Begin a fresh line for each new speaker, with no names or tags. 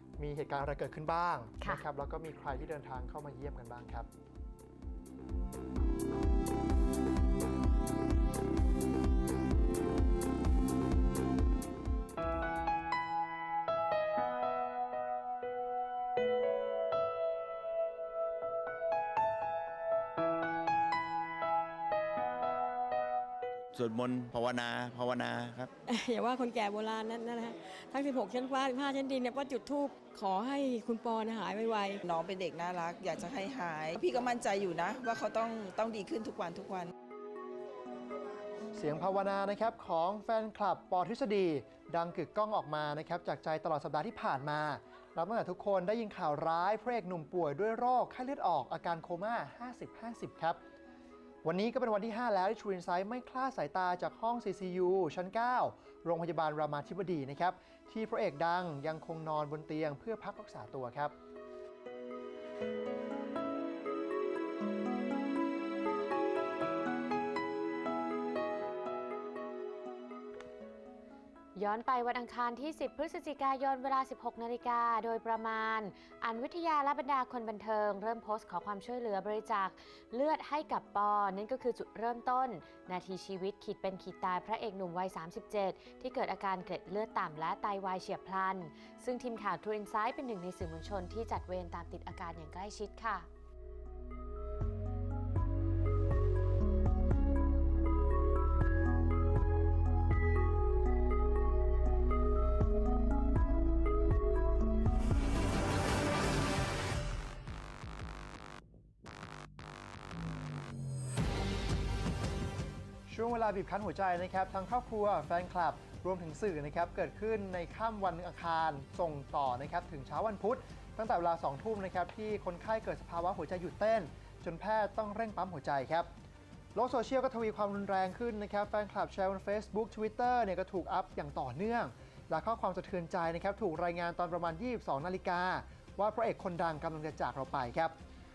มีเหตุการณ์อะไรเกิดขึ้นบ้าง
ค่ะ
นะครับแล้วก็มีใครที่เดินทางเข้ามาเยี่ยมกันบ้างครับ
สวดมนต์ภาวนาภาวนาครับ
อย่าว่าคนแก่โบราณนั่นนะฮะทั้ง 16 ชั้นฟ้า15ชั้นดินเนี่ยป้าจุดทูบขอให้คุณปอนะหายไวๆ
น้องเป็นเด็กน่ารัก อยากจะให้หาย พี่ก็มั่นใจอยู่นะ ว่าเขาต้องต้องดีขึ้นทุกวันทุกวัน
เสียงภาวนานะครับของแฟนคลับปอทฤษฎี ดังกึกก้องออกมานะครับจากใจตลอดสัปดาห์ที่ผ่านมารับตั้งแต่ทุกคนได้ยินข่าวร้ายพระเอกหนุ่มป่วยด้วยโรคไข้เลือดออกอาการโคม่า 50-50 ครับ วันนี้ก็เป็นวันที่ 5 แล้วที่ชูอินไซด์ไม่คลาดสายตาจากห้อง CCU ชั้น 9 โรงพยาบาลรามาธิบดีนะครับ ที่พระเอกดังยังคงนอนบนเตียงเพื่อพักรักษาตัวครับ
ย้อนไปวันอังคารที่ 10 พฤศจิกายนเวลา 16 นาฬิกา โดยประมาณ อันวิทยาและบรรดาคนบันเทิง เริ่มโพสต์ขอความช่วยเหลือบริจาคเลือดให้กับปอ นั่นก็คือจุดเริ่มต้น นาทีชีวิตขีดเป็นขีดตายพระเอกหนุ่มวัย 37 ที่เกิดอาการเกล็ดเลือดต่ำและไตวายเฉียบพลัน ซึ่งทีมข่าวทรูอินไซด์เป็นหนึ่งในสื่อมวลชนที่จัดเวรตามติดอาการอย่างใกล้ชิดค่ะ
ช่วงเวลาบีบคั้นหัวใจนะครับทั้งครอบครัวแฟนคลับ รวมถึงสื่อนะครับเกิดขึ้นในค่ำวันอังคารส่งต่อนะครับถึงเช้าวันพุธ ตั้งแต่เวลา2ทุ่มนะครับที่คนไข้เกิดสภาวะหัวใจหยุดเต้น จนแพทย์ต้องเร่งปั๊มหัวใจครับโลกโซเชียลก็ทวีความรุนแรงขึ้นนะครับแฟนคลับแชร์บน Facebook Twitter เนี่ยก็ถูกอัพอย่างต่อเนื่องและข้อความสะเทือนใจนะครับถูกรายงานตอนประมาณ 22 นาฬิกาว่าพระเอกคนดังกำลังจะจากเราไปครับ